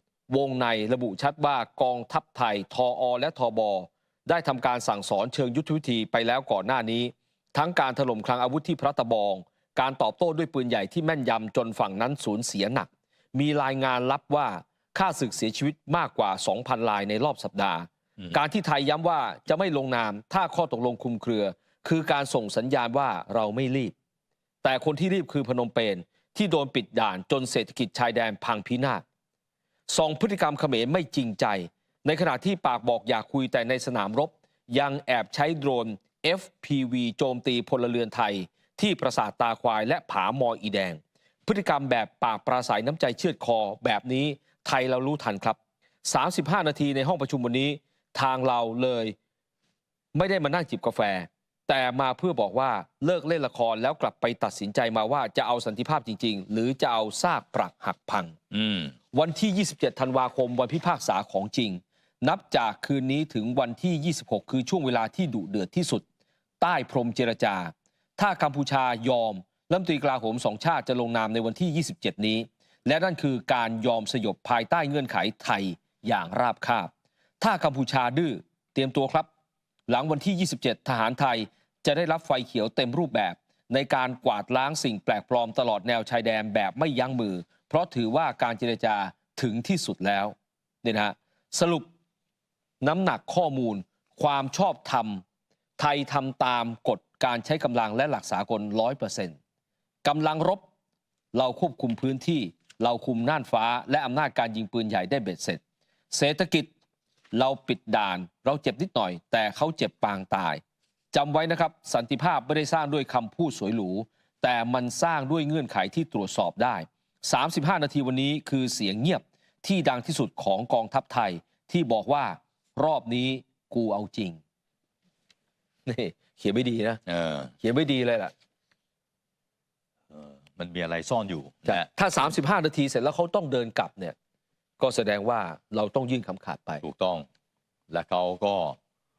วงในระบุชัดว่ากองทัพไทยทออและทอบอได้ทำการสั่งสอนเชิงยุทธวิธีไปแล้วก่อนหน้านี้ ทั้งการถล่มคลังอาวุธที่พระตะบอง การตอบโต้ด้วยปืนใหญ่ที่แม่นยำจนฝั่งนั้นสูญเสียหนัก มีรายงานลับว่าค่าศึกเสียชีวิตมากกว่า 2,000รายในรอบสัปดาห์อืมการที่ไทยย้ำว่าจะไม่ลงนาม ถ้าข้อตกลงคลุมเครือ คือการส่งสัญญาณว่าเราไม่รีบ แต่คนที่รีบคือพนมเปญที่โดนปิดด่านจนเศรษฐกิจชายแดนพังพินาศส่องพฤติกรรมเขมรไม่จริงใจ ในขณะที่ปากบอกอยากคุยแต่ในสนามรบ ยังแอบใช้โดรน FPV โจมตีพลเรือนไทย ที่ปราสาทตาควายและผามออีแดง พฤติกรรมแบบปากปราศัยน้ำใจเชือดคอ แบบนี้ไทยเรารู้ทันครับ 35 นาทีในห้องประชุมวันนี้ ทางเราเลย ไม่ได้มานั่งจิบกาแฟ แต่มาเพื่อบอกว่าเลิกเล่นละครแล้วกลับไปตัดสินใจมาว่าจะเอาสันติภาพจริง ๆ หรือจะเอาซากปรักหักพังวันที่ 27 ธันวาคมวันพิพากษาของจริง นับจากคืนนี้ถึงวันที่ 26 คือช่วงเวลาที่ดุเดือดที่สุด ใต้พรมเจรจา ถ้ากัมพูชายอมรัฐมนตรีกลาโหมสองชาติจะลงนามในวันที่ 27 นี้ และนั่นคือการยอมสยบภายใต้เงื่อนไขไทยอย่างราบคาบ ถ้ากัมพูชาดื้อเตรียมตัวครับ หลังวันที่ 27 ทหารไทยจะได้รับไฟเขียวเต็มรูปแบบ ในการกวาดล้างสิ่งแปลกปลอมตลอดแนวชายแดนแบบไม่ยั้งมือ เพราะถือว่าการเจรจาถึงที่สุดแล้วเนี่ยนะฮะสรุปน้ำหนักข้อมูล ความชอบธรรม ไทยทำตามกฎการใช้กำลังและหลักสากลร้อยเปอร์เซ็นต์กำลังรบเราควบคุมพื้นที่ เราคุมน่านฟ้า และอำนาจการยิงปืนใหญ่ได้เบ็ดเสร็จ เศรษฐกิจเราปิดด่าน เราเจ็บนิดหน่อย แต่เขาเจ็บปางตายจำไว้นะครับ สันติภาพไม่ได้สร้างด้วยคำพูดสวยหรู แต่มันสร้างด้วยเงื่อนไขที่ตรวจสอบได้ 35 นาทีวันนี้คือเสียงเงียบที่ดังที่สุดของกองทัพไทยที่บอกว่ารอบนี้กูเอาจริง นี่เขียนไม่ดีนะเออเขียนไม่ดีเลยล่ะเออมันมีอะไรซ่อนอยู่แต่นะถ้า 35 นาทีเสร็จแล้วเขาต้องเดินกลับเนี่ย ก็แสดงว่าเราต้องยื่นคำขาดไปถูกต้อง และเขาก็